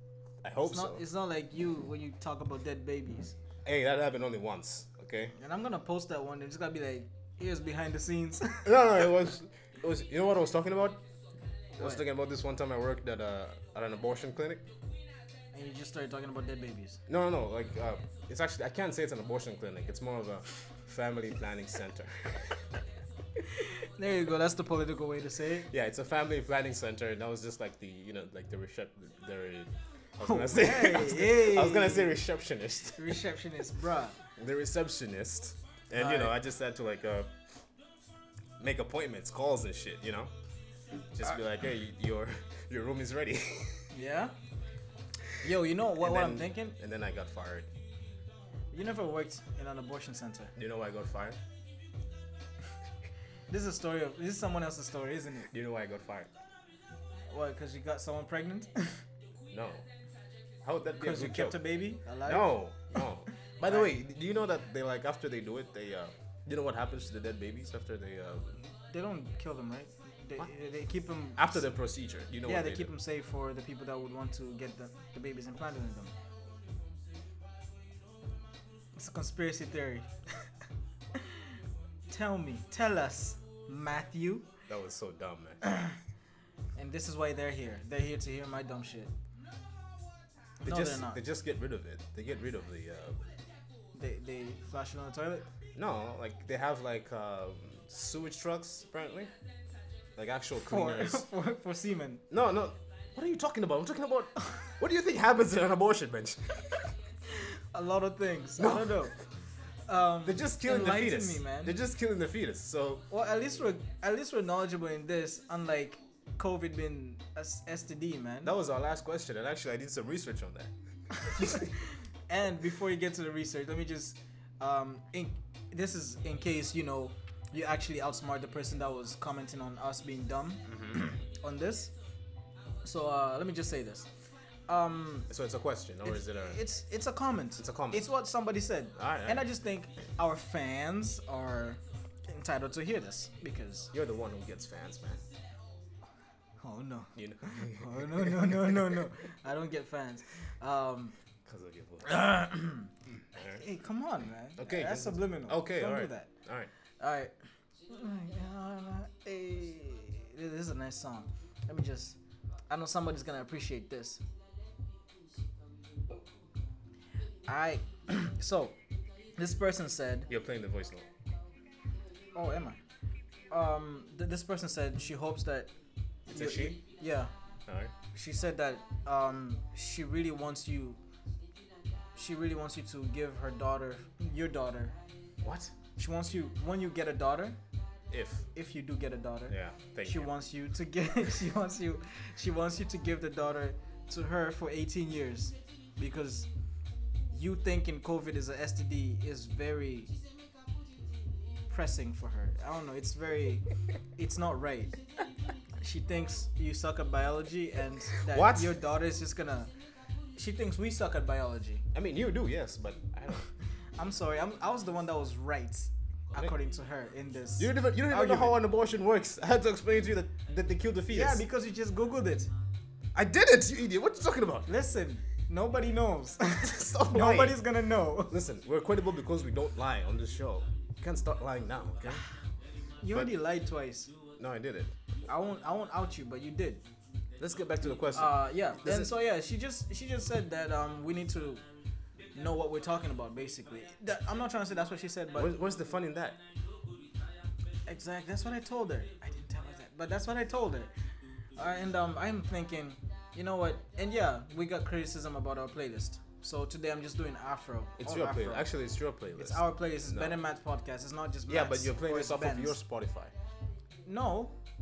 I hope It's not so. it's not like you when you talk about dead babies. Hey, that happened only once. Okay. And I'm gonna post that one. It's gonna be like, here's behind the scenes. No, no, it was, it was. You know what I was talking about? I was What? talking about this one time I worked at a at an abortion clinic. and you just started talking about dead babies. No, no, no. Like, uh, it's actually I can't say it's an abortion clinic. It's more of a family planning center. There you go. That's the political way to say it. yeah, it's a family planning center, and that was just like the you know like the reception. The, I was Oh, gonna say. I, was gonna, I was gonna say hey. receptionist. Receptionist, bruh. the receptionist, and you know, I just had to like uh, make appointments, calls and shit. You know, Uh, just be like, hey, your your room is ready. Yeah. Yo, you know what, And what then- I'm thinking? And then I got fired. You never worked in an abortion center. You know why I got fired? This is a story of this is someone else's story, isn't it? You know why I got fired? What? Because you got someone pregnant? No. How would that be a Because you good kept a joke? baby alive? No, no. By the I- way, do you know that they like after they do it, they uh, you know what happens to the dead babies after they uh, They don't kill them, right? They, What? they keep them after the procedure? You know yeah, what they, they keep do? them safe for the people that would want to get the, the babies implanted in them. It's a conspiracy theory. tell me, tell us, Matthew. That was so dumb, man. And this is why they're here. They're here to hear my dumb shit. They no, they're just not. they just get rid of it. They get rid of the uh, They, they flash it on the toilet. No, like they have like um, sewage trucks apparently, like actual For, cleaners. for, for semen. no, no. What are you talking about? I'm talking about. What do you think happens in an abortion bench? A lot of things. I No. don't know. Um, They're just killing the enlighten fetus. me, man. They're just killing the fetus. So Well, at least we're at least we're knowledgeable in this, unlike COVID being a s- STD, man. that was our last question, and actually I did some research on that. and before you get to the research, let me just um, in, this is in case you know you actually outsmart the person that was commenting on us being dumb Mm-hmm. on this. So uh, let me just say this. Um, So it's a question, or is it a? it's it's a comment. It's a comment. It's what somebody said. Alright, And I alright. just think our fans are entitled to hear this because You're the one who gets fans, man. oh no. You know, Oh no no no no no! I don't get fans. Um, because of your voice. hey, come on, man. Okay, that's just- subliminal. Okay, don't all do right, that. all right. All right. Hey, this is a nice song. Let me just. I know somebody's gonna appreciate this. All right. so, this person said. You're playing the voice now. Oh, am I? Um, th- this person said she hopes that. It's a she. Yeah. All right. she said that um, she really wants you she really wants you to give her daughter your daughter What? she wants you when you get a daughter If. if you do get a daughter Yeah. Thank she you. wants you to get she wants you she wants you to give the daughter to her for 18 years because you thinking covid is a std is very pressing for her i don't know it's very it's not right she thinks you suck at biology and that What? your daughter is just gonna she thinks we suck at biology I mean, you do, yes, but I don't. i'm sorry I'm, i was the one that was right according to her in this You don't even, you don't even know how an abortion works. I had to explain to you that, that they killed the fetus. yeah because you just googled it I did it, you idiot. What you talking about? Listen, nobody knows. Stop lying. Nobody's gonna know. Listen, we're credible because we don't lie on this show. You can't start lying now, okay? You But- already lied twice. No, I did it. I won't. I won't out you, but you did. Let's get back to the question. Uh, yeah. This And is- so yeah, she just she just said that um we need to know what we're talking about basically. That, I'm not trying to say that's what she said, but What- what's the fun in that? exact that's what I told her. I didn't tell her that, but that's what I told her. Uh, and um, I'm thinking, you know what? And yeah, we got criticism about our playlist. So today I'm just doing Afro. It's all your Afro. playlist. Actually, it's your playlist. Oh, It's our playlist. It's No. Ben and Matt's podcast. It's not just yeah, Matt's but you're playing or this off of Ben's. your Spotify. No,